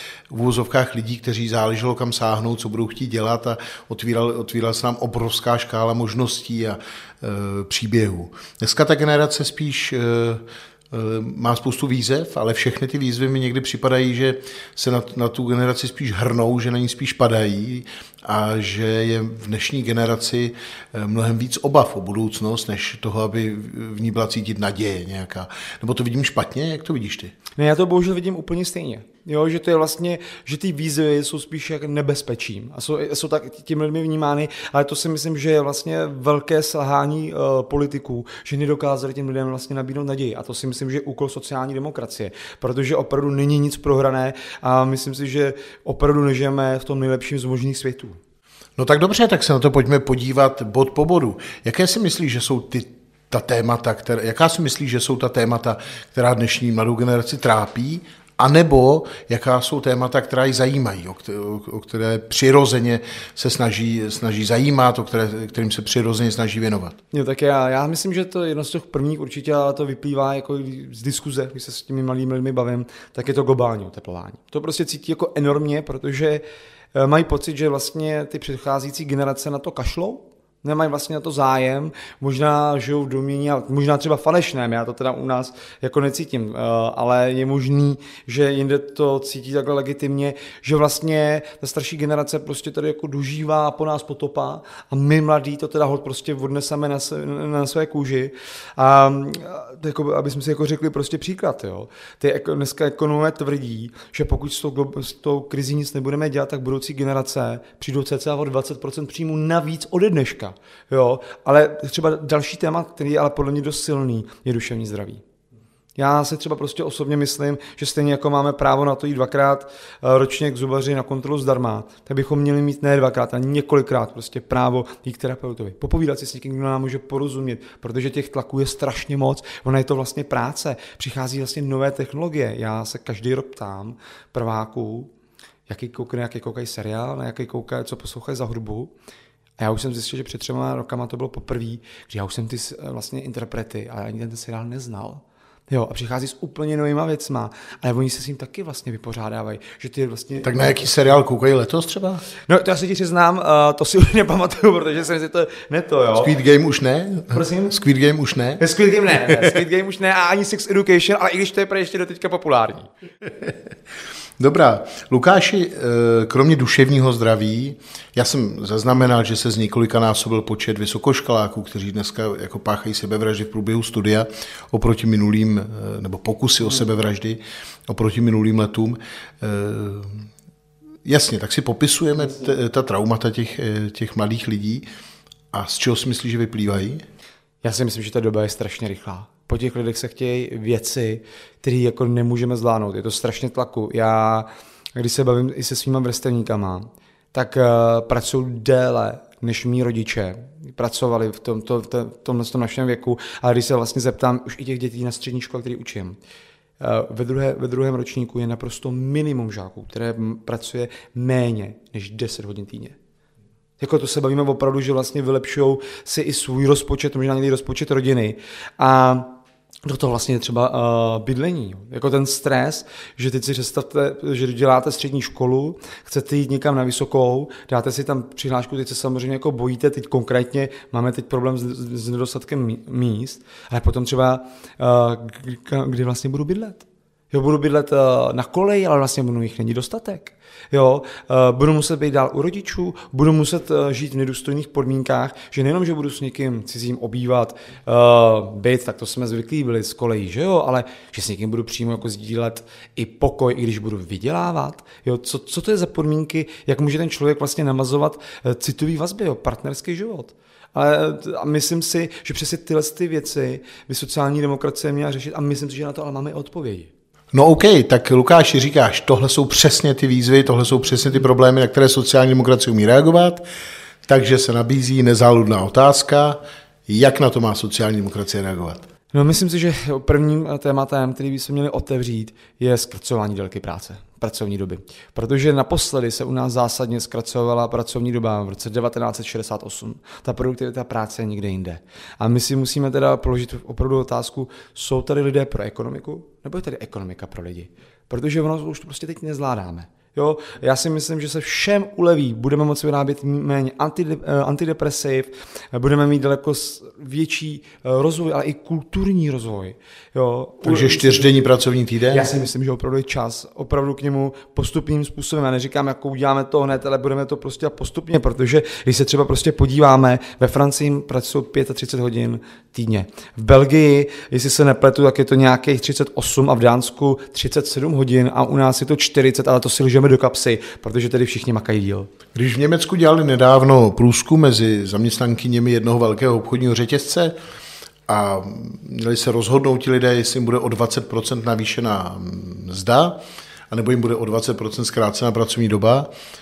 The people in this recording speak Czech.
v úvozovkách lidí, kteří záleželo kam sáhnout, co budou chtít dělat a otvíral, otvíral se nám obrovská škála možností a e, příběhů. Dneska ta generace spíš e, má spoustu výzev, ale všechny ty výzvy mi někdy připadají, že se na, na tu generaci spíš hrnou, že na ní spíš padají a že je v dnešní generaci eh, mnohem víc obav o budoucnost, než toho, aby v ní byla cítit naděje nějaká. Nebo to vidím špatně? Jak to vidíš ty? Ne, já to bohužel vidím úplně stejně. Jo, že to je vlastně, že ty výzvy jsou spíš jak nebezpečím a jsou, jsou tak těmi lidmi vnímány, ale to si myslím, že je vlastně velké selhání uh, politiků, že nedokázali těm lidem vlastně nabídnout naději a to si myslím, že je úkol sociální demokracie, protože opravdu není nic prohrané a myslím si, že opravdu nežijeme v tom nejlepším z možných světů. No tak dobře, tak se na to pojďme podívat bod po bodu. Jaké si myslíš, že jsou ty ta témata, které, jaká si myslíš, že jsou ta témata, která dnešní mladou generaci trápí a nebo jaká jsou témata, která ji zajímají, o které přirozeně se snaží, snaží zajímat, o které, kterým se přirozeně snaží věnovat. Jo, tak já, já myslím, že to jedno z těch prvních určitě, ale to vyplývá jako z diskuze, když se s těmi malými lidmi bavím, tak je to globální oteplování. To prostě cítí jako enormně, protože eh, mají pocit, že vlastně ty předcházející generace na to kašlou, nemají vlastně na to zájem, možná žijou v domění, možná třeba falešném, já to teda u nás jako necítím, eh, ale je možný, že jinde to cítí takhle legitimně, že vlastně ta starší generace prostě tady jako dožívá po nás potopa a my mladí to teda hod prostě odneseme na, své, na své kůži a jako, aby jsme si jako řekli prostě příklad, jo. Ty jako, dneska ekonomové tvrdí, že pokud s tou, s tou krizí nic nebudeme dělat, tak budoucí generace přijdou cca o 20% příjmu navíc ode dneška. Jo? Ale třeba další téma, který je ale podle mě dost silný, je duševní zdraví. Já se třeba prostě osobně myslím, že stejně jako máme právo na to jít dvakrát eh, ročně k zubaři na kontrolu zdarma, tak bychom měli mít ne dvakrát, ale několikrát prostě právo jít k terapeutovi. Popovídat si s někým, kdo nám může porozumět, protože těch tlaků je strašně moc. Ona je to vlastně práce. Přichází vlastně nové technologie. Já se každý rok ptám prváků, jaký koukají, jaký koukají seriál, na jaký koukají, co poslouchají za hudbu. A já už jsem zjistil, že před třema rokama to bylo poprvé, že já už jsem ty vlastně interprety, ale ani ten seriál neznal. Jo, a přichází s úplně novýma věcma, ale oni se s ním taky vlastně vypořádávají, že ty vlastně... Tak na jaký seriál koukají letos třeba? No, to já se ti přiznám, uh, to si už nepamatuju, protože jsem si to ne to, jo. Squid Game už ne? Prosím? Squid Game už ne? Squid Game ne, ne. Squid Game už ne a ani Sex Education, ale i když to je pro ještě do teďka populární. Dobrá. Lukáši, eh, kromě duševního zdraví, já jsem zaznamenal, že se z několika násobil počet vysokoškoláků, kteří dneska jako páchají sebevraždy v průběhu studia oproti minulým, eh, nebo pokusy o sebevraždy oproti minulým letům. Eh, jasně, tak si popisujeme t- ta traumata těch, těch mladých lidí a z čeho si myslíš, že vyplývají? Já si myslím, že ta doba je strašně rychlá po těch lidech se chtějí věci, které jako nemůžeme zvládnout. Je to strašně tlaku. Já, když se bavím i se svýma vrstevníkama, tak uh, pracují déle než mý rodiče. Pracovali v, tomto, v tomhle tom našem věku, ale když se vlastně zeptám už i těch dětí na střední škole, který učím, uh, ve, druhé, ve druhém ročníku je naprosto minimum žáků, které pracuje méně než 10 hodin týdně. Jako to se bavíme opravdu, že vlastně vylepšují si i svůj rozpočet, možná někdy rozpočet rodiny. A do toho vlastně třeba uh, bydlení. Jako ten stres, že teď si představte, že děláte střední školu, chcete jít někam na vysokou, dáte si tam přihlášku, teď se samozřejmě jako bojíte, teď konkrétně máme teď problém s, s nedostatkem míst, ale potom třeba, uh, kdy vlastně budu bydlet. Jo, budu bydlet uh, na koleji, ale vlastně budu jich není dostatek. Jo, uh, budu muset být dál u rodičů, budu muset uh, žít v nedůstojných podmínkách, že nejenom, že budu s někým cizím obývat, uh, být, tak to jsme zvyklí byli z kolejí, že jo, ale že s někým budu přímo jako sdílet i pokoj, i když budu vydělávat. Jo, co, co to je za podmínky, jak může ten člověk vlastně namazovat citový vazby, jo, partnerský život. Ale a myslím si, že přesně tyhle ty věci by sociální demokracie měla řešit a myslím si, že na to ale máme odpovědi. No OK, tak Lukáši říkáš, tohle jsou přesně ty výzvy, tohle jsou přesně ty problémy, na které sociální demokracie umí reagovat, takže se nabízí nezáludná otázka, jak na to má sociální demokracie reagovat? No, myslím si, že prvním tématem, který by se měli otevřít, je zkracování délky práce pracovní doby. Protože naposledy se u nás zásadně zkracovala pracovní doba v roce 1968. Ta produktivita práce je někde jinde. A my si musíme teda položit opravdu otázku, jsou tady lidé pro ekonomiku, nebo je tady ekonomika pro lidi? Protože ono už to prostě teď nezvládáme. Jo, já si myslím, že se všem uleví, budeme moci vyrábět méně eh, antidepresiv, budeme mít daleko větší eh, rozvoj, ale i kulturní rozvoj. Jo. Takže čtyřdenní pracovní týden? Já si myslím, že opravdu je čas opravdu k němu postupným způsobem. Já neříkám, jako uděláme to hned, ale budeme to prostě postupně, protože když se třeba prostě podíváme, ve Francii pracují 35 hodin týdně. V Belgii, jestli se nepletu, tak je to nějakých 38 a v Dánsku 37 hodin a u nás je to 40, ale to si lžeme do kapsy, protože tady všichni makají díl. Když v Německu dělali nedávno průzkum mezi zaměstnankyněmi jednoho velkého obchodního řetězce, a měli se rozhodnout ti lidé, jestli jim bude o 20% navýšená mzda, anebo jim bude o 20% zkrácená pracovní doba,